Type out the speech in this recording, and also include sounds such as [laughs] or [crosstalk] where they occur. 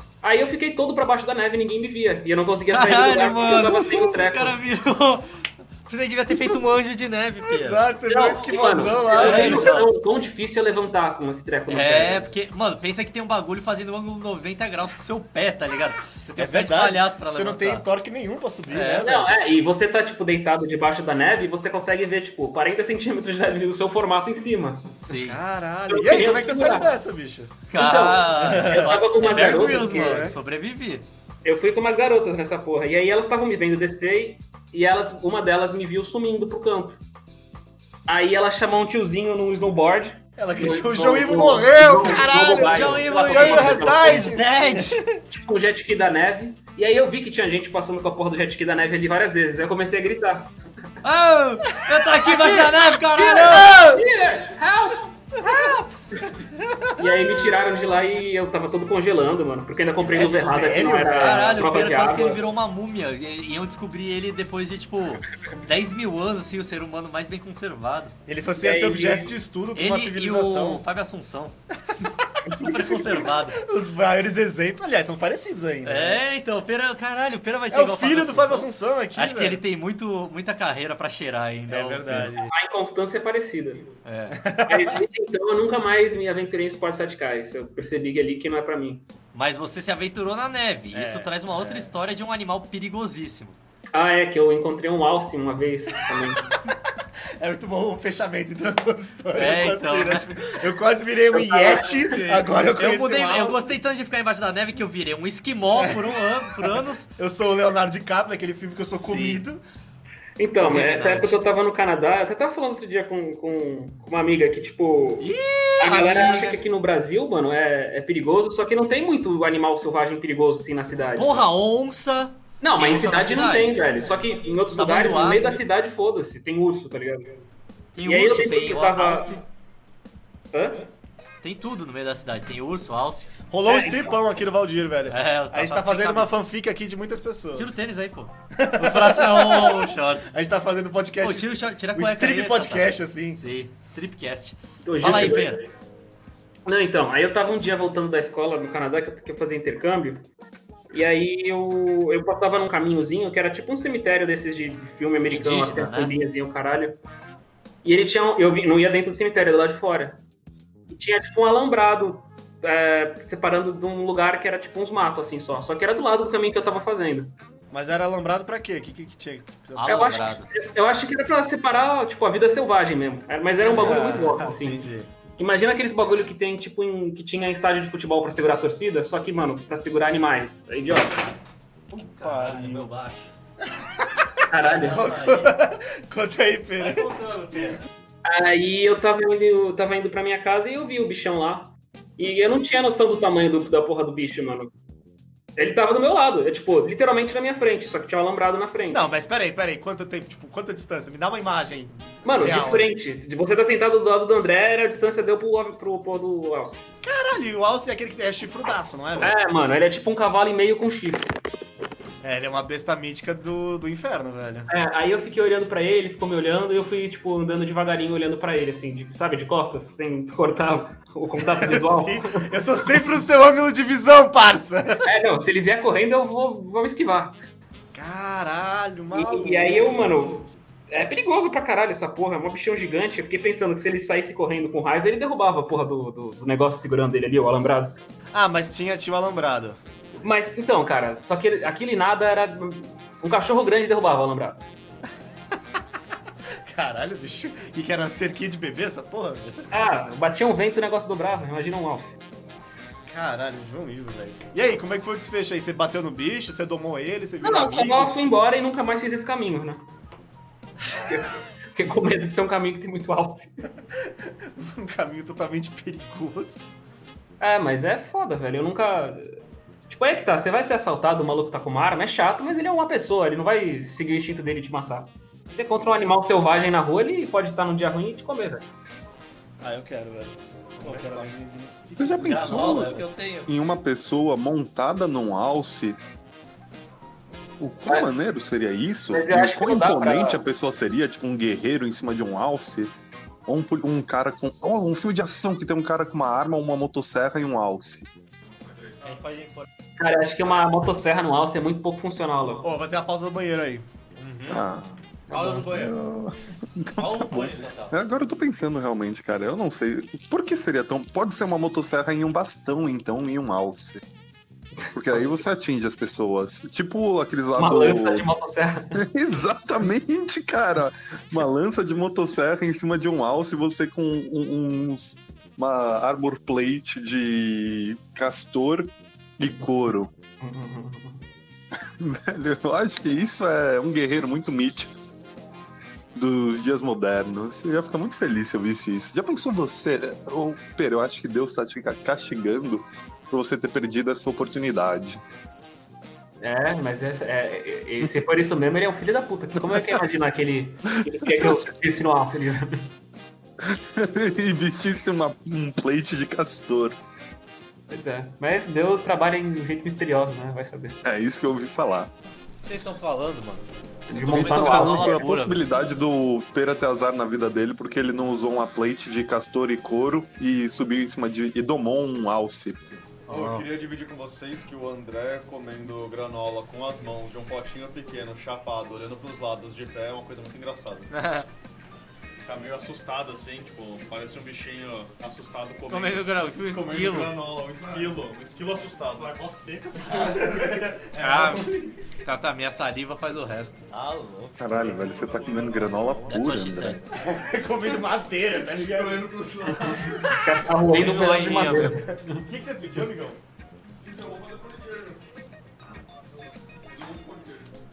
Aí eu fiquei todo pra baixo da neve, ninguém me via. E eu não conseguia sair do lugar Caralho, porque eu mano. tava sem o O treco. cara virou. Você devia ter feito um anjo de neve, Pedro. Exato, você viu um esquimozão mano, lá. Eu não né? tenho noção do quão difícil é levantar com esse treco. no É, pé. porque, mano, pensa que tem um bagulho fazendo um ângulo 90 graus com o seu pé, tá ligado? Você tem É um pé de verdade. palhaço pra você não levantar. tem torque nenhum pra subir, É. né? velho? Não, é, e você tá, tipo, deitado debaixo da neve e você consegue ver, tipo, 40 centímetros de neve no seu formato em cima. Sim. Caralho. E aí, como é que você saiu dessa, bicho? [laughs] Cara, eu tava com é umas Bear garotas Grylls, que- né? mano. Sobrevivi. Eu fui com umas garotas nessa porra. E aí elas estavam me vendo descer e elas, uma delas me viu sumindo pro canto. Aí ela chamou um tiozinho num snowboard. Ela gritou, No- o João Ivo no- morreu, no- no caralho! mobile. João Ivo Ela João Ivo colocou- has It's died! dead! Tipo, um jet ski da neve. E aí eu vi que tinha gente passando com a porra do jet ski da neve ali várias vezes. Aí eu comecei a gritar. Oh, eu tô aqui embaixo da [laughs] neve, É, caralho! "Here, help! Help!" E aí me tiraram de lá e eu tava todo congelando, mano. Porque ainda comprei É luva errada que sério, não era velho? Caralho, o prova Pedro de quase água. que ele virou uma múmia. E e eu descobri ele depois de, tipo, 10 mil anos, assim, o ser humano mais bem conservado. Ele fosse esse E aí, objeto de estudo pra Ele uma e o civilização. Fábio Assunção. [laughs] Super conservado. Os maiores exemplos, aliás, são parecidos ainda. né? É, então, o Pera, caralho, o Pera vai ser É o igual ao filho do Fábio Assunção aqui, Acho que velho. ele tá- tem muito, muita carreira pra cheirar ainda. É o verdade. A inconstância é parecida. Pera. É. Mas desde então eu nunca mais me aventurei em esportes radicais. Eu percebi que ali que não é pra mim. Mas você se aventurou na neve. É, Isso traz uma outra história de um animal perigosíssimo. Ah, é que eu encontrei um alce uma vez também. É muito bom o fechamento entre as duas histórias. É, assim, então, né? né? Tipo, eu quase virei um Yeti, agora eu conheço eu mudei, um eu alce. gostei tanto de ficar embaixo da neve que eu virei um esquimó por um ano, por anos. [laughs] Eu sou o Leonardo DiCaprio, naquele filme que eu sou Sim. comido. Então, É nessa verdade. época que eu tava no Canadá, eu até tava falando outro dia com, com, com uma amiga que, tipo. Ih, a galera amiga. acha que aqui no Brasil, mano, é, é perigoso, só que não tem muito animal selvagem perigoso assim na cidade. Porra, onça. não, mas tem em urso na cidade não cidade? tem, velho. Só que em outros Tá lugares, no amontoado. meio da cidade, foda-se, tem urso, tá ligado? Tem E aí eu urso, lembro que tem eu tava- alce, Hã? tem tudo no meio da cidade. Tem urso, alce. Rolou um É, stripão aqui no Valdir, velho. É, eu a gente tava tá fazendo sem uma fanfic aqui de muitas pessoas. Tira o tênis aí, pô. O próximo é o short. [laughs] A gente tá fazendo podcast. Pô, tira o short, tira a o cueca strip aí, podcast, assim. Sim, Stripcast. Hoje Fala aí, eu cheguei. Penha. Não, então, aí eu tava um dia voltando da escola no Canadá, que eu, que eu fazia intercâmbio, e aí eu, eu passava num caminhozinho que era tipo um cemitério desses de de filme americano, Indígena, até né? fobias e o caralho. E ele tinha. um- Eu vi- não ia dentro do cemitério, era do lado de fora. E tinha tipo um alambrado é, separando de um lugar que era tipo uns matos, assim só. Só que era do lado do caminho que eu tava fazendo. Mas era alambrado pra quê? O que, que, que tinha? que precisava- Ah, Eu acho, Alambrado. que- eu acho que era pra separar, tipo, a vida selvagem mesmo. É, Mas era um bagulho muito louco, assim. Ah, Entendi. Imagina aqueles bagulho que tem, tipo, em- que tinha em estádio de futebol pra segurar a torcida, só que, mano, pra segurar animais. É idiota. Caralho, meu baixo. Caralho. Conta aí, Pera. [laughs] Aí eu tava indo, eu tava indo pra minha casa e eu vi o bichão lá. E eu não tinha noção do tamanho do- da porra do bicho, mano. Ele tava do meu lado, é tipo, literalmente na minha frente, só que tinha um alambrado na frente. Não, mas peraí, peraí. Quanto tempo? Tipo, quanta distância? Me dá uma imagem. mano, real. de frente. De você tá sentado do lado do André, era a distância deu pro, pro, pro do Elcio. Caralho, e o Alce é aquele que é chifrudaço, não é, velho? É, mano, ele é tipo um cavalo e meio com chifre. É, ele é uma besta mítica do, do inferno, velho. É, aí eu fiquei olhando pra ele, ele ficou me olhando, e eu fui, tipo, andando devagarinho olhando pra ele, assim, de- sabe, de costas, sem [laughs] cortar [laughs] o contato visual. Sim, eu tô sempre no seu ângulo de visão, parça. é, não, se ele vier correndo, eu vou, vou me esquivar. Caralho, maluco. E, e aí eu, mano, é perigoso pra caralho essa porra, é um bichão gigante. Eu fiquei pensando que se ele saísse correndo com raiva, ele derrubava a porra do, do, do negócio segurando ele ali, o alambrado. Ah, mas tinha tio alambrado. Mas, então, cara, só que ele- aquele nada era... Um cachorro grande derrubava o alambrado. Caralho, bicho. E que era cerquinha de bebê essa porra, velho. Ah, batia um vento e o negócio dobrava, imagina um alce. Caralho, João Ivo, velho. E aí, como é que foi o desfecho aí? Você bateu no bicho? Você domou ele? Você Não, virou não, o amigo? canal foi embora e nunca mais fiz esse caminho, né? Porque- Fiquei com medo de ser um caminho que tem muito alce. [laughs] Um caminho totalmente perigoso. É, mas é foda, velho. Eu nunca. Tipo, aí que tá, você vai ser assaltado, o maluco tá com uma arma, é chato, mas ele é uma pessoa, ele não vai seguir o instinto dele de matar. Você encontra um animal selvagem na rua, ele pode estar num dia ruim e te comer, velho. Ah, eu quero, velho. é Pô, eu quero um uma amendozinha. Você já pensou é o que eu tenho. em uma pessoa montada num alce? O quão Mas- maneiro seria isso? É. Mas eu E acho o que quão não dá imponente pra- a pessoa seria, tipo um guerreiro em cima de um alce? Ou um, poli- um cara com. Oh, um filme de ação que tem um cara com uma arma, uma motosserra e um alce. Cara, eu acho que uma motosserra no alce é muito pouco funcional, Léo. Ô, vai ter a pausa do banheiro aí. Hum. Ah. Fala do banheiro. Tá Fala do banheiro, Natal. Agora eu tô pensando realmente, cara. Eu não sei. Por que seria tão. Pode ser uma motosserra em um bastão, então, e um alce. Porque aí você atinge as pessoas. Tipo aqueles lá Uma do. lança de motosserra. [laughs] [laughs] Exatamente, cara. Uma lança de motosserra em cima de um alce, você com um- uns. Uma armor plate de castor e couro. [laughs] Velho, eu acho que isso é um guerreiro muito mítico dos dias modernos. Eu ia ficar muito feliz se eu visse isso. Já pensou você? né? Ô, Pera, eu acho que Deus tá te castigando por você ter perdido essa oportunidade. [laughs] É, mas essa- é, é, é, se for isso mesmo, ele é um filho da puta. Como é que eu imagino aquele. Ele quer que eu pense no alce né? ali? e vestisse uma, um plate de castor. Pois é. Mas Deus trabalha em um jeito misterioso, né? Vai saber. É isso que eu ouvi falar. O que vocês estão falando, mano? De Eles montar um estão no falando alce. sobre a loucura, é possibilidade do Pera ter azar na vida dele porque ele não usou uma plate de castor e couro e subiu em cima de. e domou um alce. Eu queria dividir com vocês que o André comendo granola com as mãos de um potinho pequeno, chapado, olhando pros lados de pé, é uma coisa muito engraçada. Tá meio assustado assim, tipo, parece um bichinho assustado comendo. Como é que eu gravo? Que comendo esquilo? granola, um esquilo, um esquilo assustado. É mó seca, Ah, tá, tá, minha saliva faz o resto. Ah, louco. Caralho, velho, você tá comendo granola That's pura, what she André. said. Tá Comendo madeira, tá ligado? Olhando pros lados. Tá roendo Tem um no pedaço de banheiro madeira. [laughs] mesmo. O que, que você pediu, amigão? Então,